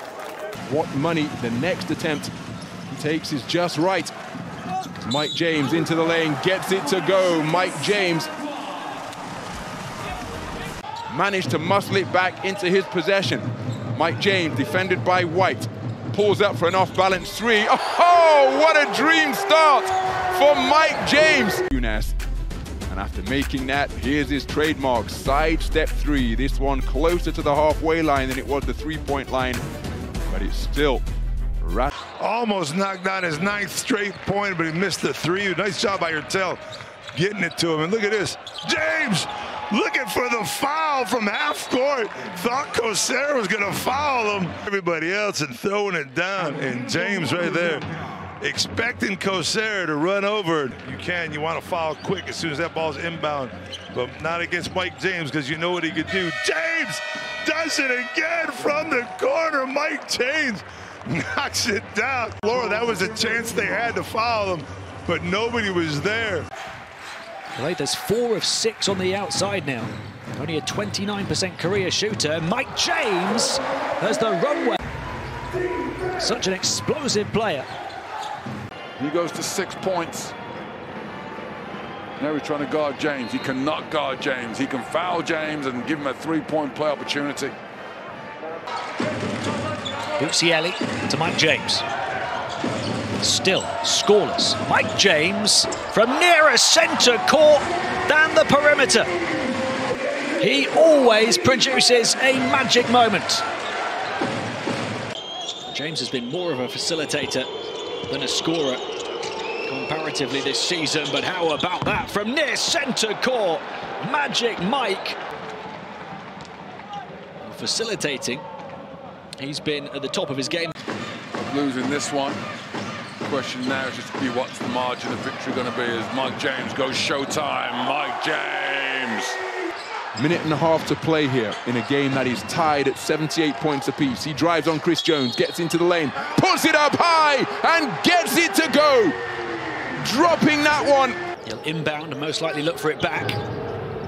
What money the next attempt he takes is just right. Mike James into the lane, gets it to go. Mike James managed to muscle it back into his possession. Mike James, defended by White, pulls up for an off-balance three. Oh, what a dream start for Mike James. And after making that, here's his trademark, side step three. This one closer to the halfway line than it was the three-point line, but it's still right. Almost knocked down his ninth straight point, but he missed the three. Nice job by Hurtel getting it to him. And look at this, James looking for the foul from half court. Thought Kocurek was going to foul him. Everybody else and throwing it down, and James right there expecting Kocurek to run over. You can, you want to foul quick as soon as that ball's inbound, but not against Mike James because you know what he could do. James does it again from the corner. Mike James knocks it down. Laura, that was a chance they had to foul him, but nobody was there. Right, there's four of six on the outside now. Only a 29% career shooter. Mike James has the runway. Such an explosive player. He goes to six points. Now he's trying to guard James. He cannot guard James. He can foul James and give him a three-point play opportunity. Buzielli to Mike James. Still scoreless. Mike James from nearer centre court than the perimeter. He always produces a magic moment. James has been more of a facilitator than a scorer comparatively this season, but how about that from near centre court? Magic Mike facilitating. He's been at the top of his game. Losing this one. The question now is just to be what's the margin of victory going to be as Mike James goes showtime. Mike James. Minute and a half to play here in a game that is tied at 78 points apiece. He drives on Chris Jones, gets into the lane, puts it up high, and gets it to go. Dropping that one. He'll inbound and most likely look for it back.